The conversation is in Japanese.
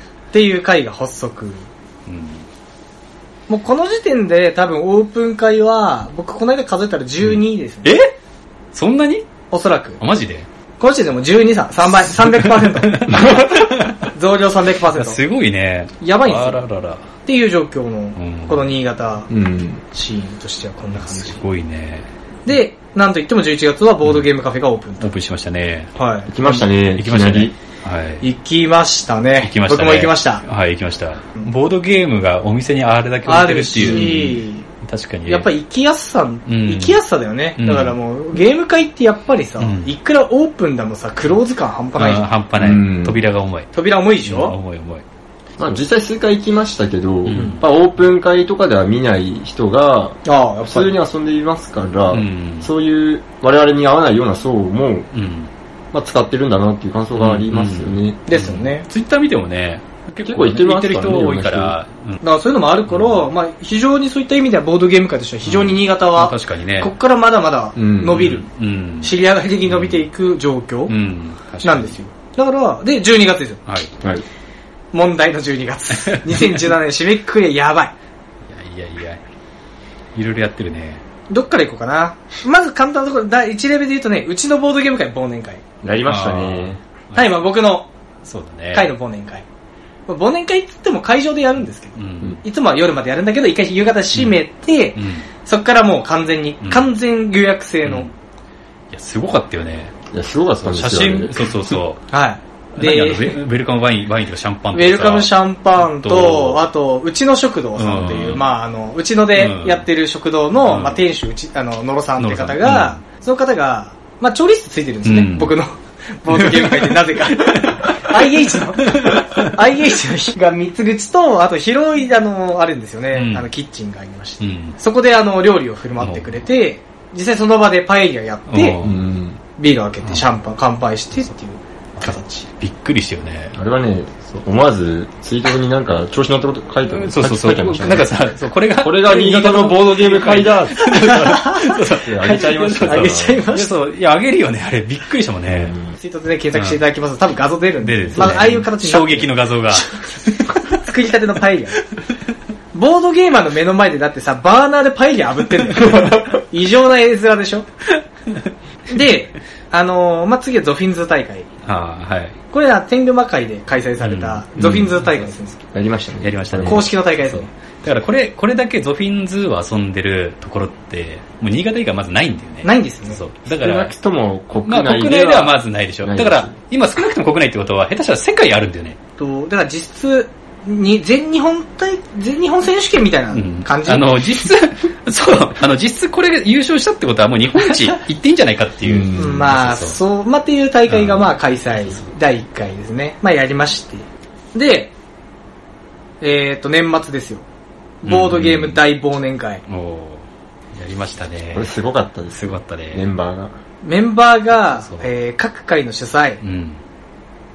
ていう会が発足。うん。もうこの時点で多分オープン会は、僕この間数えたら12ですね。えそんなにおそらく。あ、マジでこの時点でもう12さ、3倍、300%。増量300%。すごいね。やばいんですよあららら。っていう状況んの、この新潟うん。シーンとしてはこんな感じす。ごいね。で、なんといっても11月はボードゲームカフェがオープンオープンしましたね。と。は行きましたね、行きましたいきなねり。。はい。い。行きましたね。行きましたね。僕も行きました。はい、行きました。ボードゲームがお店にあれだけ置あいてるるっていし、う。確かにね。やっぱり生きやすさ、ん生きやすさだよね。うんだからもう、ゲーム界ってやっぱりさ、うんいくらオープンでもさ、クローズ感半うん、端ないじゃん。半端うない。ん扉が重い。扉重いでしうんょ、重い重い。まあ実際数回行きましたけど、んまあオープン会とかでは見ない人が、ああ、やっ普ぱ通りに。遊んでいますから、うんそういう我々に合わないような層も、うん。まあ、使ってるんだなっていう感想がありますよね。ですよね。ツイッター見てもね、結結構行ってます行ってるからね人多いから、うんだからそういうのもあるから、まあ非常にそういった意味ではボードゲーム界としては非常に新潟は、確かにね。ここからまだまだ伸びる、うん。知り上がり的に伸びていく状況うん。確かなんにですよ。だから、で、12月ですよ。はい。はい。問題の12月。2017年 締めくくりはやばい。いやいやいや。いろいろやってるね。どっから行こうかな。まず簡単なところ、第1レベルで言うとね、うちのボードゲーム会忘年会。やりましたね。あーはい、まあ僕のそうだね。会の忘年会。まあ忘年会って言っても会場でやるんですけどう、ん。いつもは夜までやるんだけど、一回夕方閉めて、うん。いそっからもう完全にうん、完全予約制の、うんや、すごかったよね。いや、すごかったんです写よ。あれ真、そうそうそはう。い。で、ウで、ェウェルカムワイン、ワインとかシャンパンウとかさ。ェルカムシャンパンと、ああと、うちの食堂さんという、うんまああの、うちのでやってる食堂の、うんまあ店主、うち、あの、野呂さんって方野呂さがん、その方が、まあ調理室ついてるんですね、うん 僕のボードゲーム会ってなぜか。IH の、IH の日が三つ口と、あと広い、あの、あるんですよね、うんあの、キッチンがありましてう。ん。そこであの、料理を振る舞ってくれて、実際その場でパエリアやってう、うん。ビールを開けてシャンパン乾杯してっていう形。びっくりしたよね。あれはね、そう思わず、ツイートになんか調子乗ったこと書いてある。そうそうそう。書いてありましたなんかね。さ、そうこれが、これが新潟のボードゲーム会 だってあげちゃいましたから。あげちゃいまいや、そう、いや、あげるよね、あれ。びっくりしたもんね。ツイートでね、検索していただきますと、多分画像出るんでで、ですねまあ、ああいう形にな衝って撃の画像が。作りたてのパエリア。ボードゲーマーの目の前でだってさ、バーナーでパエリア炙ってるの よ異常な絵面でしょで、あのーまあ、次はゾフィンズ大会。ああ、はい。これは天狗魔会で開催されたうんゾフィンズ大会ですね。やりましたね。やりましたね公式の大会ですそうね。。だからこれ、これだけゾフィンズは遊んでるところって、もう新潟以外まずないんだよね。ないんですよそうね。そう。だか少ならく、とも国まあ内では。国内ではまずないでしょ。ないだですから、今少なくとも国内ってことは、下手したら世界あるんだよね。と、だから実質、に、全日本大、全日本選手権みたいな感じ、あの、実質、 そう、あの、実質これ優勝したってことはもう日本一行っていいんじゃないかっていうう。んまあ、そうそうまあ、っていう大会がまあ開催、第1回ですね。まあやりまして。で、えっ、と、年末ですよ。ボードゲーム大忘年会。もう、やりましたねこ。れすごかったです。すごかったメね。ンバーが。メンバーがそう、えー各会の主催うん。